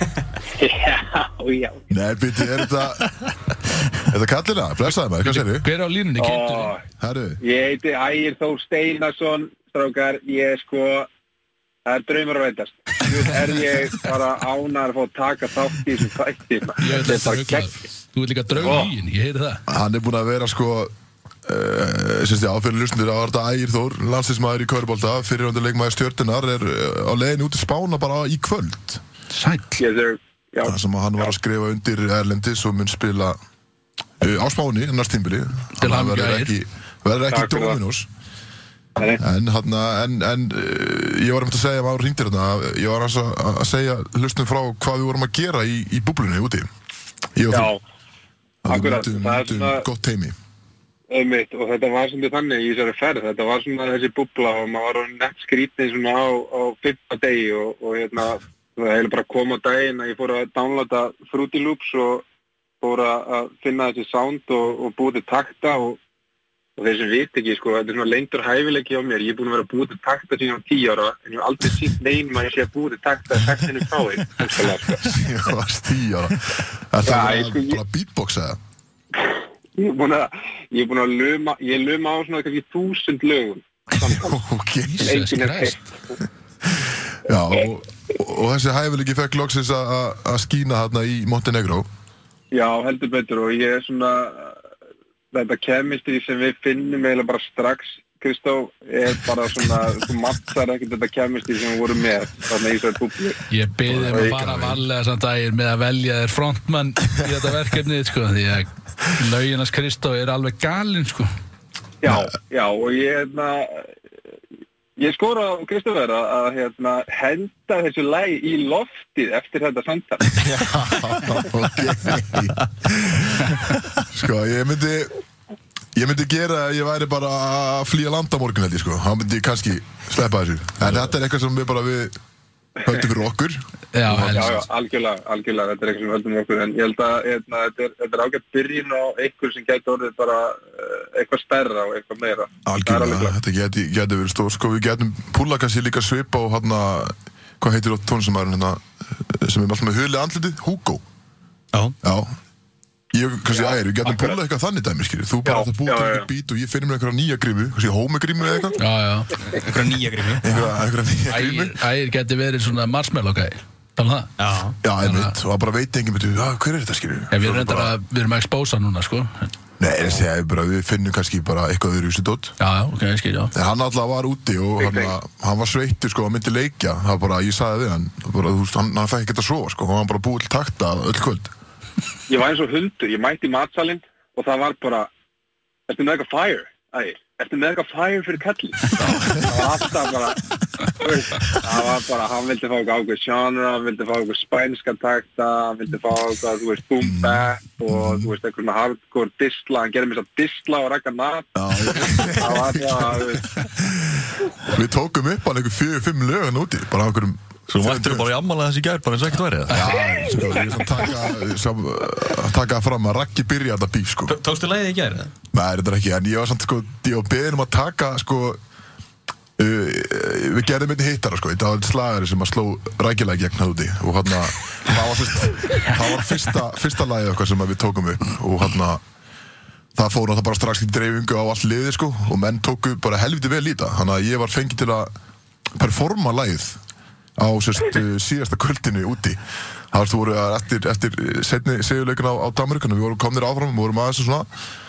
Já, já. Nei, býtti, er þetta Er þetta kallina? Blessaði maður, hvað segir Hver á línunni Ó, kynntur? Herru, ég heiti Ægir Þór Steinarsson, strákar, ég er sko, það er draumur að veitast. Nú er ég bara ánar að fá að taka þátt í þessum þætti. maður. Ég veit Þetta að er það bara er gegn. auðvitað Þú ert líka draug í hinn, ég heyri það hann er búinn að vera sko Uh, sérst ég áfyrir lusnir að Arda Ægir Þór landsinsmaður í Körbólda, fyrirhundur leikmaður stjörtunar er uh, á leiðin út í Spána bara í kvöld Sæll Yes, sir. Já, þar sem að hann var að skrifa undir Erlendi sem mun spila uh, á Spáni næst tímbili Til Hann hamingju, verður Ægir. ekki, verður ekki Takk fyrir það. Dominos það er en, hana, en, en uh, ég var einmitt að segja maður hringdir hérna, ég var aðeins að að segja lusnum frá hvað við vorum að gera í, í búblunni úti ég Já, og þú, að við akkurat. Það myndum, er myndum svona- gott heimi Einmitt, og þetta var sem þið þannig í þessari ferð, þetta var svona þessi bubla og maður var orðinn nett skrítið svona á, á fyrsta degi og, og hérna, það hefði bara kom á daginn að ég fór að downloada Fruity Loops og fór að að finna þessi sound og, og búið til takta og, og þeir sem vit ekki, sko, þetta er svona lengtur hæfileiki á mér, ég er búin að vera að búið til takta síðan á 10 ára, en ég hef aldrei sítt neynum að ég sé að búið til takta taktinu frá þér, hugsanlega, sko. ég var stíja það Já, var ég sko- bara beatbox eða Ég er búin að, ég er búin að luma, ég luma á svona kannski þúsund lögum. samtals. ok, Jesus Enginn er Christ. já og, og, og þessi hæfileiki fekk loksins að- að að skína hérna í Montenegro Já, heldur betur og ég er svona þetta kemistri sem við finnum eiginlega bara strax, Kristó er bara svona, þú mattsar ekkert þetta kemistri sem við vorum með þannig að ég sagði búbli Ég beði þeim að Auka fara við. varlega samt dagir með að velja þér frontmann í þetta verkefni sko, því að lauginans Kristó er alveg galinn sko. Já, já og ég hérna ég skora á Kristófer að, að hérna, henda þessu læg í loftið eftir þetta samtal ok sko ég myndi ég myndi gera að ég væri bara að flýja land á morgun held ég sko þá myndi ég kannski sleppa þessu en þetta er eitthvað sem við bara við höldum fyrir okkur Já, Já, já, helst algjörlega, algjörlega, þetta er eitthvað sem við höldum okkur en ég held að hérna, þetta er, þetta er ágætt byrjun á einhver sem gæti orðið bara eh, eitthvað stærra og eitthvað meira Það er alveg algjörlega, klárt. þetta geti, geti verið stór sko við getum púla kannski líka svipa og hann hvað heitir það tónlistamæðurinn hérna sem er alltaf með hulið andliti Hugo Já. já Ég, kannski, Já, ægir, við getum akkurat. púlað eitthvað þannig dæmi, skiljið, þú bara Já, átt að já, búa til já, einhver já. bít og ég finnir mér einhverja nýja grímu, kannski hómegrímu eða eitthvað, Já, já Einhverja nýja grími einhverja, einhverja nýja grímu. Ægir, ægir geti verið svona marshmallow gæ Tala um það? Já Já, Hérna. einmitt, og það bara veit enginn betur, já, hver er þetta, skilur Ef við, reyndar að, við erum að expósa núna sko. Nei, þessi, ég, bara, við finnum kannski bara eitthvað öðru í dótt Já, já, ok, ég skil, já En hann alltaf var úti og hann, hann var sveittur, sko, hann myndi leikja Það var bara, ég sagði við hann, bara, þú veist, hann, hann fekk ekkert að sofa, sko Hann var bara búið til takta öll kvöld Ég var eins og hundur, ég mætti í matsalinn og það var bara Ertu með eitthvað fire? Æ, ertu með eitthvað fire fyrir kallin? það var alltaf bara þú veist, Það var bara, hann vildi fá eitthvað ákveð genre, hann vildi fá eitthvað spænska takta hann vildi fá eitthvað, þú veist, boom bap og þú veist, eitthvað svona hardcore disla hann gerði mér svo disla og rakka nat það var bara, þú veist Við tókum upp hann einhver fjögur, fimm lögan úti, bara á einhverjum Svo mættur bara í ammala þessi gær, bara eins og ekkert værið Já, sko, ég er svona að taka, sam, að taka það fram að Raggi byrja þetta bíf, sko Tókstu lægið í gæri? Nei, þetta er ekki, en ég var samt sko, ég var beðin um að taka sko uh, við gerðum einni hittara sko, þetta var einn slagari sem að sló rækilega gegn hann úti og hann að það var, fyrst, það var fyrsta, fyrsta lagið okkar sem að við tókum upp og hann að það fór náttúrulega bara strax í dreifingu á allt liði sko og menn tóku bara helviti vel í þetta þannig að ég var fengið til að performa lagið á sérst, uh, síðasta kvöldinu úti það varst voru að eftir, eftir setni segjuleikuna á, á Dameríkanu, við vorum komnir áfram við vorum aðeins að svona